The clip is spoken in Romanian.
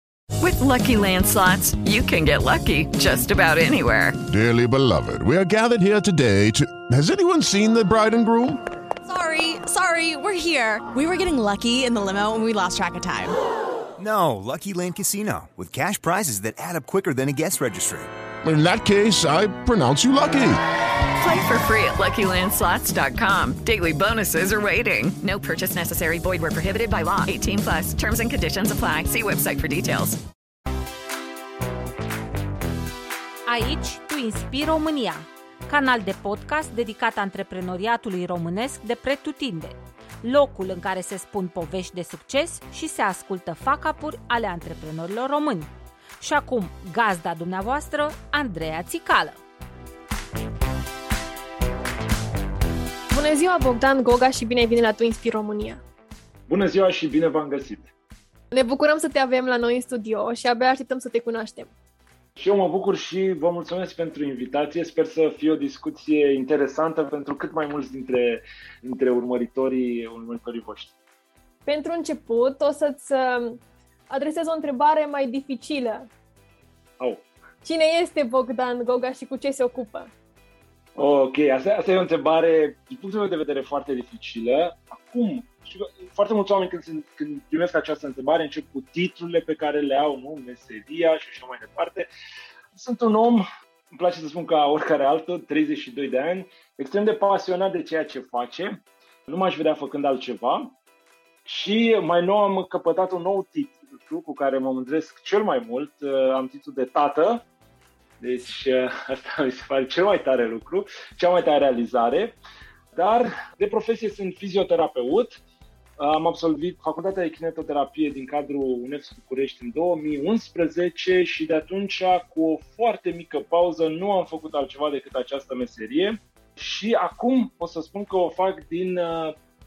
With Lucky Land slots, you can get lucky just about anywhere. Dearly beloved, we are gathered here today to. Has anyone seen the bride and groom? Sorry, sorry, we're here. We were getting lucky in the limo and we lost track of time. No, Lucky Land Casino, with cash prizes that add up quicker than a guest registry. In that case, I pronounce you lucky. Play for free at LuckyLandSlots.com. Daily bonuses are waiting. No purchase necessary. Void where prohibited by law. 18 plus. Terms and conditions apply. See website for details. Aici tu inspiri România, canal de podcast dedicat antreprenoriatului românesc de pretutindeni, locul în care se spun povești de succes și se ascultă facapuri ale antreprenorilor români. Și acum, gazda dumneavoastră, Andreea Țicală. Bună ziua, Bogdan Goga și bine ai venit la Tu Inspir România! Bună ziua și bine v-am găsit! Ne bucurăm să te avem la noi în studio și abia așteptăm să te cunoaștem. Și eu mă bucur și vă mulțumesc pentru invitație. Sper să fie o discuție interesantă pentru cât mai mulți dintre, dintre urmăritorii, urmăritorii voștri. Pentru început, o să-ți uh, adresez o întrebare mai dificilă. Au. Cine este Bogdan Goga și cu ce se ocupă? Ok, asta, asta e o întrebare, din punctul meu de vedere, foarte dificilă. Acum, știu, foarte mulți oameni când, când primesc această întrebare încep cu titlurile pe care le au, nu? meseria și așa mai departe. Sunt un om, îmi place să spun ca oricare altul, 32 de ani, extrem de pasionat de ceea ce face, nu m-aș vedea făcând altceva și mai nou am căpătat un nou titlu cu care mă mândresc cel mai mult, am titlul de tată, deci asta mi se pare cel mai tare lucru, cea mai tare realizare. Dar de profesie sunt fizioterapeut. Am absolvit facultatea de kinetoterapie din cadrul UNEFS București în 2011 și de atunci, cu o foarte mică pauză, nu am făcut altceva decât această meserie. Și acum o să spun că o fac din